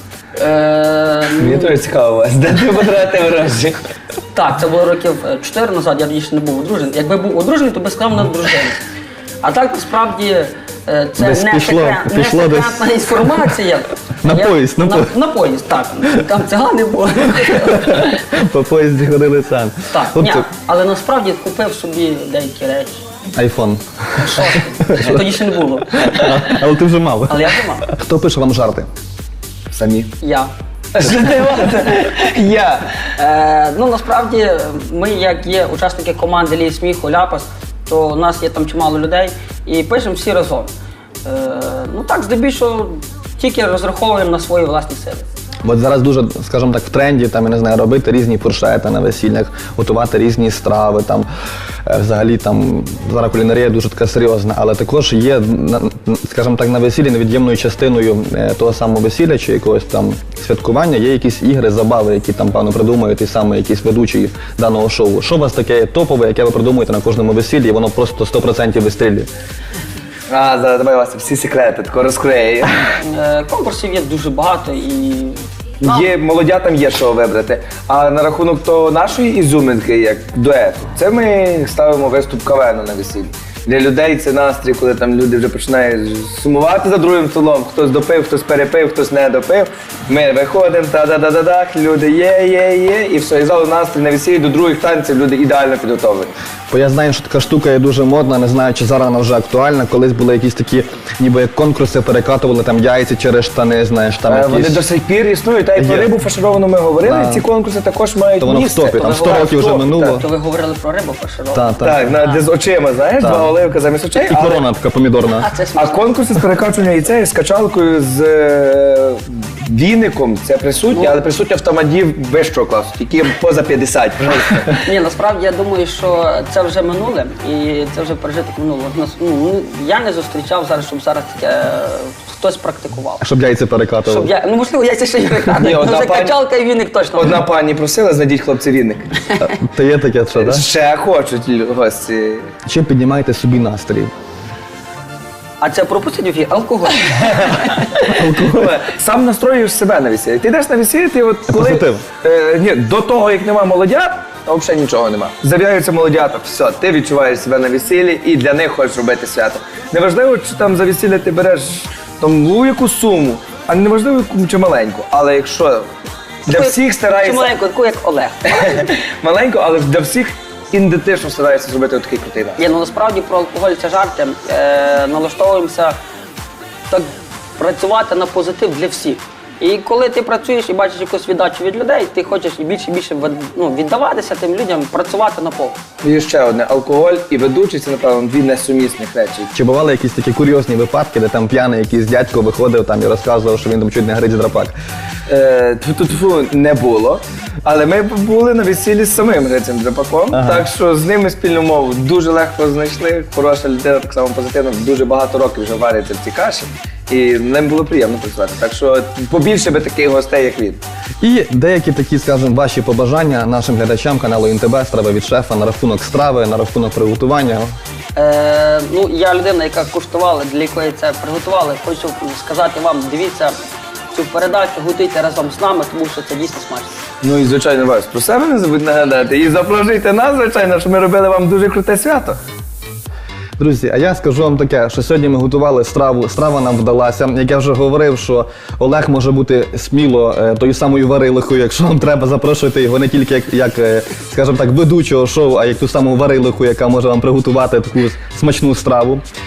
Е, Мені теж цікаво вас, де ти потратив гроші? Так, це було років 4 назад, я тоді ще не був одружений. Якби був одружений, то би сказав на дружині. А так насправді е, це Десь не, пішло- секрет, пішло не десь. секретна інформація. На Я- поїзд, на на, поїзд. на поїзд, так. Там цигани були. По поїзді ходили сам. Так, От ні, але насправді купив собі деякі речі. айфон. Шостий. Тоді ще не було. Але ти вже мав. Але я вже мав. Хто пише вам жарти? Самі. Я. Я. Е, ну насправді ми, як є учасники команди Лій сміху Ляпас, то у нас є там чимало людей і пишемо всі разом. Е, ну так, здебільшого тільки розраховуємо на свої власні сили. От зараз дуже, скажімо так, в тренді там, я не знаю, робити різні фуршети на весіллях, готувати різні страви. Там, е, взагалі там зараз кулінарія дуже така серйозна, але також є, скажімо так, на весіллі невід'ємною частиною е, того самого весілля чи якогось там святкування є якісь ігри, забави, які там, певно, придумують і саме якісь ведучі даного шоу. Що у вас таке топове, яке ви придумуєте на кожному весіллі, і воно просто 100% вистрілює? А, зараз давай вас всі секрети тако розкриє. Е, конкурсів є дуже багато і. нам- Є молодятам є що вибрати. А на рахунок того нашої ізюминки, як дуету, це ми ставимо виступ кавену на весіллі. Для людей це настрій, коли там люди вже починають сумувати за другим столом. Хтось допив, хтось перепив, хтось не допив. Ми виходимо, та-да-да-да-дах, люди є, є, є, і все, і зали настрій на весіллі до других танців люди ідеально підготовлені. Бо я знаю, що така штука є дуже модна, не знаю, чи зараз вона вже актуальна. Колись були якісь такі, ніби як конкурси, перекатували там яйця через штани, знаєш, там Е, якісь. Вони до сих пір існують. Та й про Є. рибу фаршировану ми говорили. Да. Ці конкурси також мають То воно в місце. топі, там ви 100 років вже минуло. так, То ви говорили про рибу фаршировану? Та, та. Так, на, де з очима, знаєш, Так. два оливка замість очей. І але- корона така помідорна. А це А смішно. конкурси з перекачування яйця з качалкою з е, віником це присутнє, але присутнє автоматів вищого класу, тільки поза 50. Ні, насправді я думаю, що це вже минуле і це вже пережиток минулого. Нас- Ну, я не зустрічав зараз, щоб зараз таке хтось практикував. Щоб яйця перекатували. Щоб я, ну можливо, яйця ще й Ні, одна Вже пані- качалка і віник точно. Одна пані просила, знайдіть хлопці віник. Та є таке, що, так? Ще хочуть лю- гості. Чим піднімаєте собі настрій? А це пропустить в ефір? алкоголь. Сам настроюєш себе на весілля. Ти йдеш на весілля, ти от коли Позитив. Е, ні, до того, як нема молодят, там взагалі нічого нема. З'являються молодята, все, ти відчуваєш себе на весіллі і для них хочеш робити свято. Неважливо, чи там за весілля ти береш там ну, яку суму, а неважливо яку чи маленьку. Але якщо для всіх Чи стараєшся маленько, таку як Олег. маленьку, але для всіх індитично старається зробити такий крутий. Ні, ну насправді про алкоголь це жарти. Е, налаштовуємося так працювати на позитив для всіх. І коли ти працюєш і бачиш якусь віддачу від людей, ти хочеш і більше і більше ну, віддаватися тим людям, працювати на повну. І ще одне алкоголь і ведучий це, напевно, дві несумісних речі. Чи бували якісь такі курйозні випадки, де там п'яний якийсь дядько виходив там і розказував, що він там чуть не грить драпак? Е, тьфу-тьфу-тьфу, не було. Але ми були на весіллі з самим Грицем Драпаком, Ага. так що з ними спільну мову дуже легко знайшли. Хороша людина, так само позитивна, дуже багато років вже вариться в цій каші. І нам було приємно працювати. Так що побільше би таких гостей, як він. І деякі такі, скажімо, ваші побажання нашим глядачам каналу ІНТБ, страва від шефа на рахунок страви, на рахунок приготування. Е, ну, я людина, яка куштувала, для якої це приготували. Хочу сказати вам, дивіться цю передачу, готуйте разом з нами, тому що це дійсно смачно. Ну і звичайно вас про себе не забудь нагадати. І запрошуйте нас, звичайно, що ми робили вам дуже круте свято. Друзі, а я скажу вам таке, що сьогодні ми готували страву. Страва нам вдалася. Як я вже говорив, що Олег може бути сміло е, тою самою варилихою, якщо вам треба запрошувати його не тільки як, як е, скажімо так, ведучого шоу, а як ту саму варилиху, яка може вам приготувати таку смачну страву.